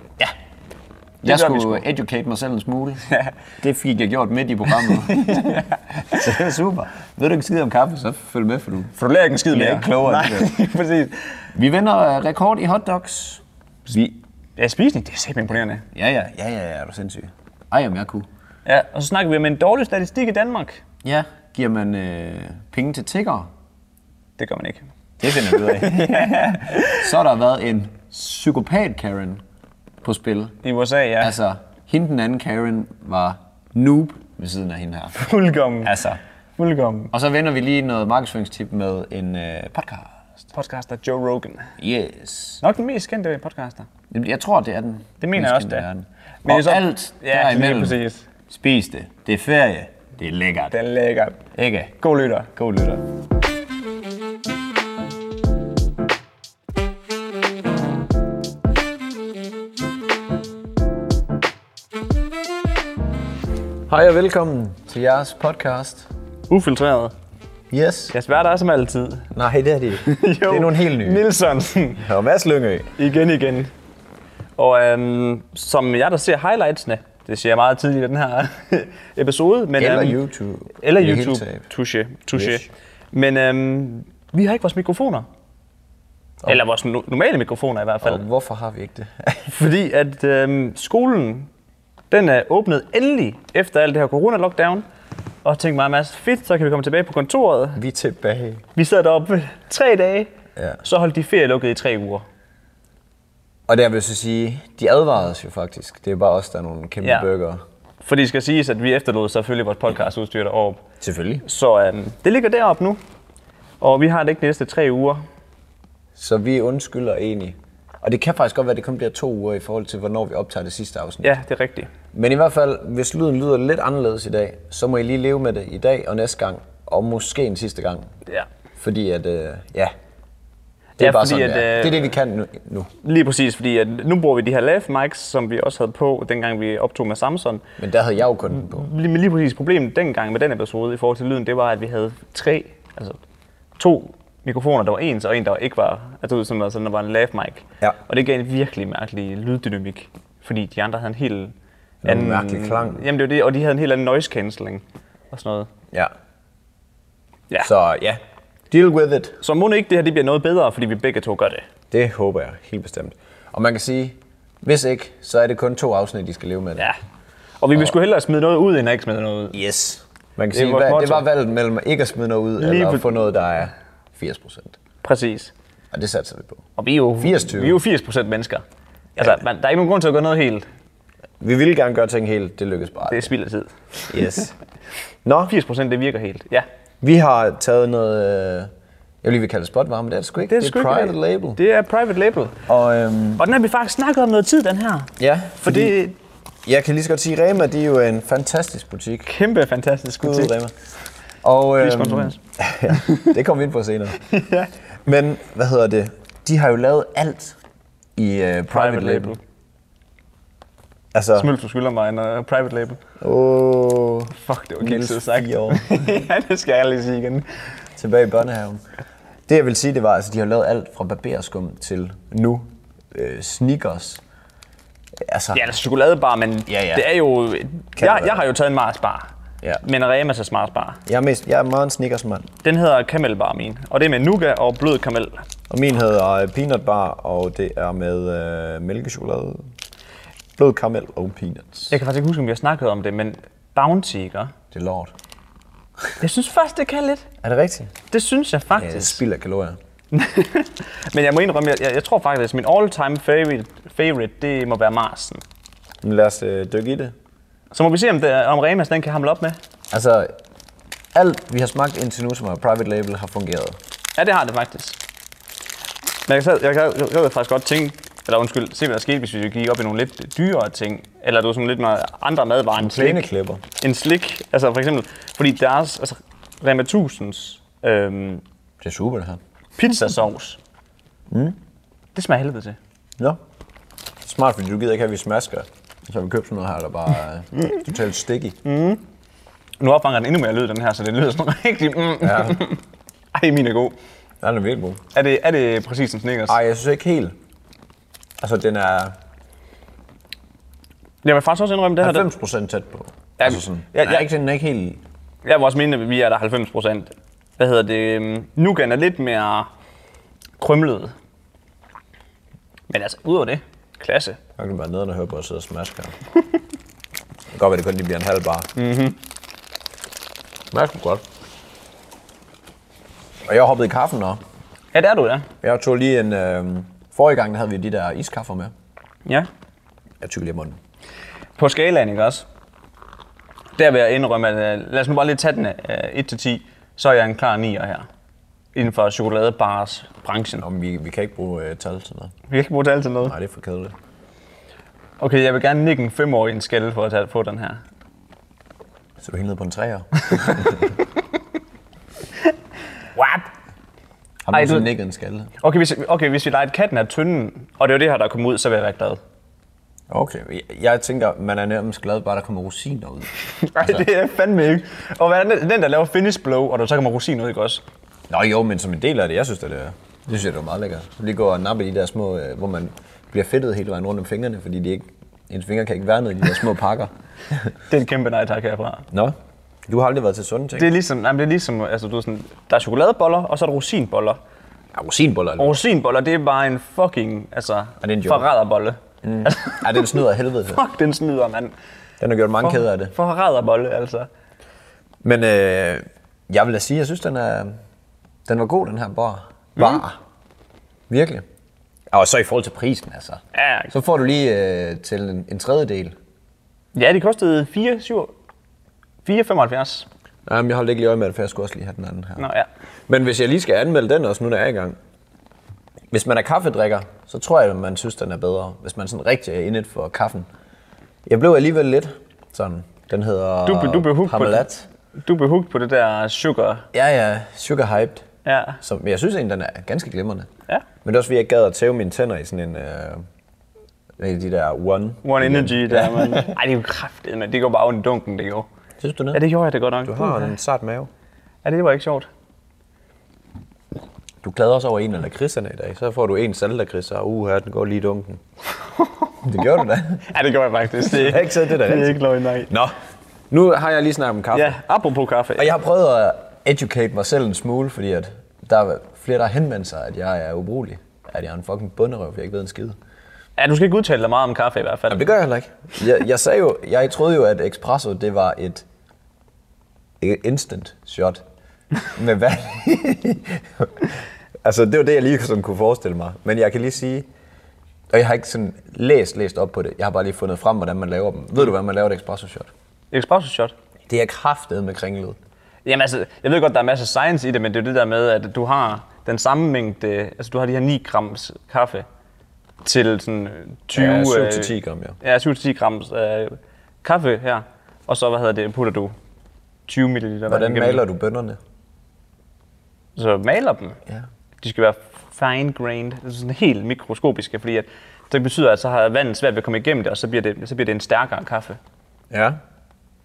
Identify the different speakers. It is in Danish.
Speaker 1: Ja. Jeg
Speaker 2: gør vi
Speaker 1: skulle educate mig selv en smule.
Speaker 2: Ja.
Speaker 1: Det fik jeg gjort midt i programmet. så det er super. Ved du ikke skide om kaffe, så følg med for nu.
Speaker 2: For du lærer ikke en skid
Speaker 1: Jeg er
Speaker 2: mere.
Speaker 1: ikke klogere
Speaker 2: Nej,
Speaker 1: af det
Speaker 2: præcis.
Speaker 1: Vi vinder øh, rekord i hotdogs. Vi...
Speaker 2: Ja, spisning, det er simpelthen imponerende.
Speaker 1: Ja, ja, ja, ja, ja, er du sindssyg. Ej, om jeg kunne.
Speaker 2: Ja, og så snakker vi om en dårlig statistik i Danmark.
Speaker 1: Ja. Giver man øh, penge til tiggere?
Speaker 2: Det gør man ikke.
Speaker 1: Det finder vi ud af. så har der været en psykopat Karen på spil.
Speaker 2: I USA, ja. Altså.
Speaker 1: Altså, hende den anden Karen var noob ved siden af hende her.
Speaker 2: Fuldkommen.
Speaker 1: Altså.
Speaker 2: Fuldkommen.
Speaker 1: Og så vender vi lige noget markedsføringstip med en øh, podcast.
Speaker 2: Podcaster Joe Rogan.
Speaker 1: Yes.
Speaker 2: Nok den mest kendte podcaster.
Speaker 1: Jamen, Jeg tror, det er den.
Speaker 2: Det mener jeg også, det
Speaker 1: det
Speaker 2: er.
Speaker 1: er.
Speaker 2: Men
Speaker 1: Den. Men
Speaker 2: det er
Speaker 1: og
Speaker 2: så-
Speaker 1: så, alt
Speaker 2: Ja,
Speaker 1: ja,
Speaker 2: lige
Speaker 1: derimellem.
Speaker 2: præcis.
Speaker 1: Spis det. Det er ferie. Det er lækkert.
Speaker 2: Den er lækker.
Speaker 1: Ikke?
Speaker 2: God lytter.
Speaker 1: God lytter. Hej og velkommen til jeres podcast.
Speaker 2: Ufiltreret.
Speaker 1: Yes.
Speaker 2: Jeg svær dig som altid.
Speaker 1: Nej, det er det ikke. det er nogle helt nye.
Speaker 2: Nilsson.
Speaker 1: Og Mads Lyngø.
Speaker 2: Igen, igen. Og øhm, som jeg, der ser highlightsene, det ser jeg meget tidligt i den her episode. Men,
Speaker 1: Eller
Speaker 2: øhm,
Speaker 1: YouTube.
Speaker 2: Eller
Speaker 1: I det hele
Speaker 2: YouTube.
Speaker 1: taget.
Speaker 2: Touché, touché.
Speaker 1: Yes.
Speaker 2: Men øhm, vi har ikke vores mikrofoner. Eller vores no- normale mikrofoner i hvert fald.
Speaker 1: Og hvorfor har vi ikke det?
Speaker 2: Fordi at øhm, skolen, den er åbnet endelig efter alt det her corona-lockdown. Og tænkte mig, Mads, fedt, så kan vi komme tilbage på kontoret.
Speaker 1: vi er tilbage.
Speaker 2: Vi sad deroppe tre dage,
Speaker 1: Ja.
Speaker 2: så holdt de ferie lukket i tre uger.
Speaker 1: Og der vil jeg så sige, de advarede os jo faktisk. Det er bare os, der er nogle kæmpe
Speaker 2: Ja.
Speaker 1: ja. bøger.
Speaker 2: For det skal siges, at vi efterlod selvfølgelig vores podcastudstyr deroppe.
Speaker 1: Selvfølgelig.
Speaker 2: Så øhm, det ligger deroppe nu. Og vi har det ikke de næste tre uger.
Speaker 1: Så vi undskylder egentlig. Og det kan faktisk godt være, at det kun bliver to uger i forhold til, hvornår vi optager det sidste afsnit.
Speaker 2: Ja, det er rigtigt.
Speaker 1: Men i hvert fald, hvis lyden lyder lidt anderledes i dag, så må I lige leve med det i dag og næste gang. Og måske en sidste gang.
Speaker 2: Ja.
Speaker 1: Fordi at, øh, ja. Det er
Speaker 2: Ja,
Speaker 1: bare
Speaker 2: fordi
Speaker 1: sådan,
Speaker 2: at,
Speaker 1: det, er.
Speaker 2: øh,
Speaker 1: det er det, vi kan nu. nu.
Speaker 2: Lige præcis, fordi at nu bruger vi de her live mics, som vi også havde på, dengang vi optog med Samson.
Speaker 1: Men der havde jeg jo kun den på.
Speaker 2: Lige, men lige præcis problemet dengang med den episode i forhold til lyden, det var, at vi havde tre, altså to mikrofoner, der var ens, og en, der ikke var, altså ud som altså, der var en lav mic.
Speaker 1: Ja.
Speaker 2: Og det gav en virkelig mærkelig lyddynamik, fordi de andre havde en helt
Speaker 1: mærkelig klang.
Speaker 2: Jamen det var det, og de havde en helt anden noise cancelling og sådan noget.
Speaker 1: Ja.
Speaker 2: Ja.
Speaker 1: Så ja, deal with it.
Speaker 2: Så må ikke det her det bliver noget bedre, fordi vi begge to gør det.
Speaker 1: Det håber jeg helt bestemt. Og man kan sige, hvis ikke, så er det kun to afsnit, de skal leve med det.
Speaker 2: Ja. Og vi vil sgu hellere smide noget ud, end at ikke smide noget ud.
Speaker 1: Yes. Man kan
Speaker 2: Det er
Speaker 1: sige,
Speaker 2: vores
Speaker 1: hvad, det
Speaker 2: motto.
Speaker 1: var valget mellem ikke at smide noget ud,
Speaker 2: Lige
Speaker 1: eller
Speaker 2: præ-
Speaker 1: at få noget, der er 80 procent.
Speaker 2: Præcis.
Speaker 1: Og det satser vi på.
Speaker 2: Og vi er jo
Speaker 1: 80-20.
Speaker 2: vi er jo 80 procent mennesker. Altså, man, der er ikke nogen grund til at gøre noget helt.
Speaker 1: Vi ville gerne gøre ting helt, det lykkes bare.
Speaker 2: Det er spild af tid.
Speaker 1: Yes. Nå,
Speaker 2: 80 procent, det virker helt. Ja.
Speaker 1: vi har taget noget, øh, jeg vil lige vil kalde det spotvarme, men det er det sgu ikke.
Speaker 2: sgu ikke-
Speaker 1: private label.
Speaker 2: Det er private label.
Speaker 1: Og øhm,
Speaker 2: Og den har vi faktisk snakket om noget tid, den her.
Speaker 1: ja,
Speaker 2: For det er
Speaker 1: jeg kan lige så godt sige, Rema, de er jo en fantastisk butik.
Speaker 2: kæmpe fantastisk
Speaker 1: Skud
Speaker 2: butik.
Speaker 1: ud, Rema. Og, øhm,
Speaker 2: Please sponsoreres.
Speaker 1: ja, det kommer vi ind på senere. Men hvad hedder det? De har jo lavet alt i uh, private,
Speaker 2: Private
Speaker 1: label.
Speaker 2: label.
Speaker 1: Altså,
Speaker 2: Smølf, du skylder mig en uh, private label.
Speaker 1: åh,
Speaker 2: Fuck, det var
Speaker 1: Niels
Speaker 2: kikset sagt.
Speaker 1: fire år.
Speaker 2: ja, det skal jeg lige sige igen.
Speaker 1: tilbage i børnehaven. Det jeg vil sige, det var, at altså, de har lavet alt fra barberskum til nu øh, sneakers. Altså,
Speaker 2: Ja, altså chokoladebar, men ja, ja.
Speaker 1: ja.
Speaker 2: det er jo... Jeg,
Speaker 1: være.
Speaker 2: jeg har jo taget en Mars bar.
Speaker 1: Ja.
Speaker 2: Men Remas er Smart bar.
Speaker 1: jeg, er mest, jeg er meget en sneakersmand.
Speaker 2: Den hedder Kamelbar min. Og det er med nougat og blød kamel.
Speaker 1: Og min hedder øh, Peanut Bar, og det er med øh, mælkechokolade, blød karamel og peanuts.
Speaker 2: Jeg kan faktisk ikke huske, om vi har snakket om det, men Bounty, ikke?
Speaker 1: Det er lort.
Speaker 2: Jeg synes faktisk, det kan lidt.
Speaker 1: Er det rigtigt?
Speaker 2: Det synes jeg
Speaker 1: Ja,
Speaker 2: faktisk.
Speaker 1: det spilder kalorier.
Speaker 2: Men jeg må indrømme, jeg, jeg, jeg tror faktisk, at min all-time favorite, favorite, det må være Marsen.
Speaker 1: Men lad os øh, dykke i det.
Speaker 2: Så må vi se, om, det, om Remas den kan hamle op med.
Speaker 1: Altså, alt vi har smagt indtil nu, som er private label, har fungeret.
Speaker 2: Ja, det har det faktisk. Men jeg kan, jeg kan, jeg kan faktisk godt tænke, eller undskyld, se hvad der skete, hvis vi gik op i nogle lidt dyrere ting. Eller du sådan lidt med andre madvarer end slik.
Speaker 1: klipper.
Speaker 2: En slik, altså for eksempel, fordi deres, altså Rema 1000's øhm,
Speaker 1: Det er super, det her.
Speaker 2: pizzasauce, mm. det smager af helvede til.
Speaker 1: Ja. Smart, fordi du gider ikke have, at vi smasker. Så har vi købt sådan noget her, der bare er totalt sticky.
Speaker 2: Nu opfanger den endnu mere lyd, den her, så det lyder sådan rigtig... Mm.
Speaker 1: Ja.
Speaker 2: Ej, min er god.
Speaker 1: Ja, den er virkelig god.
Speaker 2: Er det, er det præcis en Snickers?
Speaker 1: Ej, jeg synes ikke helt. Altså, den er
Speaker 2: Jeg vil faktisk også indrømme det her. Det,
Speaker 1: 90 procent tæt på.
Speaker 2: Ja,
Speaker 1: altså sådan.
Speaker 2: ja,
Speaker 1: Ja, ja.
Speaker 2: ja.
Speaker 1: Ikke, den er ikke helt...
Speaker 2: jeg vil også mene, at vi er der 90 procent. Hvad hedder det? øhm, Nougat er lidt mere krymlet. Men altså, udover det, klasse.
Speaker 1: Jeg kan bare nede og høre på at sidde og smaske her. det kan godt være, det kun lige bliver en halv bar. Mm-hmm.
Speaker 2: Mhm.
Speaker 1: Men jeg sgu godt. Og jeg har hoppet i kaffen nu.
Speaker 2: Ja, der er du, ja.
Speaker 1: Jeg tog lige en... Øh, forrige gang der havde vi de der iskaffer med.
Speaker 2: ja.
Speaker 1: Jeg tykker lige i munden.
Speaker 2: På skalaen, ikke også? Der vil jeg indrømme, at øh, lad os nu bare lige tage den øh, 1-10, så er jeg en klar 9'er her. Inden for chokoladebars-branchen.
Speaker 1: Nå, men vi, vi kan ikke bruge øh, tal til noget.
Speaker 2: Vi kan ikke bruge det altid noget.
Speaker 1: Nej, det er for kedeligt.
Speaker 2: Okay, jeg vil gerne nikke en 5-årig en skalle for at tage- få den her.
Speaker 1: Så er du helt nede på en træer.
Speaker 2: What?
Speaker 1: Har
Speaker 2: Ej,
Speaker 1: du sådan
Speaker 2: du-
Speaker 1: nikket en skalle?
Speaker 2: Okay, hvis, okay, hvis vi leger katten af tynden, og det er jo det her, der kommer ud, så vil jeg være glad.
Speaker 1: Okay, jeg, jeg tænker, man er nærmest glad bare, der kommer rosiner ud. Altså,
Speaker 2: Nej, det er jeg fandme ikke. Og hvad er den, den, der laver finish blow, og der så kommer rosin ud, ikke også?
Speaker 1: Nå jo, men som en del af det, jeg synes, det er, det synes jeg, det er meget lækkert. Så lige gå og nappe i de der små, øh, hvor man bliver fedtet hele vejen rundt om fingrene, fordi de ikke, ens fingre kan ikke være nede i de der små pakker.
Speaker 2: Det er et kæmpe nej tak herfra.
Speaker 1: Nå, du har aldrig været til sunde ting.
Speaker 2: Det
Speaker 1: Det...
Speaker 2: er ligesom, nej, men det er ligesom altså, du er sådan, der er chokoladeboller, og så er der rosinboller.
Speaker 1: Ja, rosinboller.
Speaker 2: Og
Speaker 1: Oh.
Speaker 2: rosinboller, det er bare en fucking, altså,
Speaker 1: det er en joke?
Speaker 2: forræderbolle. Mm. Altså,
Speaker 1: Ja, den snyder af helvede til.
Speaker 2: fuck, den snyder, mand.
Speaker 1: Den har gjort mange kæder af det.
Speaker 2: Forræderbolle, altså.
Speaker 1: Men øh, jeg vil da sige, jeg synes, den, er, den var god, den her bar. Bar. Mm. Virkelig. Og så i forhold til prisen, altså.
Speaker 2: Ja,
Speaker 1: Så får du lige øh, til en, en tredjedel.
Speaker 2: ja det kostede 4, 7, 4,75.
Speaker 1: Jamen, jeg holdt ikke lige øje med det, for jeg skulle også lige have den anden her.
Speaker 2: Nå, ja.
Speaker 1: Men hvis jeg lige skal anmelde den også, nu der er i gang. Hvis man er kaffedrikker, så tror jeg, at man synes, den er bedre. Hvis man sådan rigtig er indet for kaffen. Jeg blev alligevel lidt sådan. Den hedder
Speaker 2: Du, du blev hooked på
Speaker 1: Parmalat.
Speaker 2: Du blev hooked på det der sugar.
Speaker 1: Ja, ja. Sugar Hyped.
Speaker 2: Ja.
Speaker 1: Som, men jeg synes egentlig, den er ganske glimrende.
Speaker 2: Ja.
Speaker 1: Men det er også fordi, jeg ikke gad at tæve mine tænder i sådan en... Øh, i de der one.
Speaker 2: One Energy, der, mand. Ej, det er jo kraftigt, men det går bare ondt i dunken, det gjorde.
Speaker 1: Synes du det?
Speaker 2: Ja, det gjorde jeg det godt nok.
Speaker 1: Du har en sart mave.
Speaker 2: Ja, det var ikke sjovt.
Speaker 1: Du glæder os over en af lakridserne i dag. Så får du en saltlakrids, og uha, den går lige i dunken. det gjorde du da.
Speaker 2: Ja, det gjorde jeg faktisk. Det
Speaker 1: Jeg har ikke taget det der
Speaker 2: Det er
Speaker 1: rigtigt.
Speaker 2: ikke løgn, nej.
Speaker 1: Nå, nu har jeg lige snakket om kaffe.
Speaker 2: Ja, apropos kaffe.
Speaker 1: Og jeg har prøvet at educate mig selv en smule, fordi at der er flere, der har henvendt sig, at jeg er ubrugelig. At jeg er en fucking bunderøv, for jeg ikke ved en skid.
Speaker 2: Ja, du skal ikke udtale dig meget om kaffe i hvert fald.
Speaker 1: Jamen, det gør jeg heller ikke. Jeg, jeg, sagde jo, jeg troede jo, at espresso, det var et et instant shot med vand. altså, det var det, jeg lige sådan kunne forestille mig. Men jeg kan lige sige, og jeg har ikke sådan læst, læst op på det. Jeg har bare lige fundet frem, hvordan man laver dem. Ved du, hvordan man laver et espresso shot?
Speaker 2: Espresso shot.
Speaker 1: Det er kraftet med kringlet.
Speaker 2: Jamen altså, jeg ved godt, der er masser af science i det, men det er jo det der med, at du har den samme mængde, altså du har de her 9 grams kaffe til sådan øh, 20...
Speaker 1: Ja, 7
Speaker 2: øh,
Speaker 1: til 10 gram, ja.
Speaker 2: Ja, 7-10 grams øh, kaffe her, og så, hvad hedder det, putter du 20 ml.
Speaker 1: Hvordan maler du bønderne?
Speaker 2: Så maler dem.
Speaker 1: Ja.
Speaker 2: De skal være fine-grained, altså sådan helt mikroskopiske, fordi at det betyder, at så har vandet svært ved at komme igennem det, og så bliver det, så bliver det en stærkere kaffe.
Speaker 1: Ja.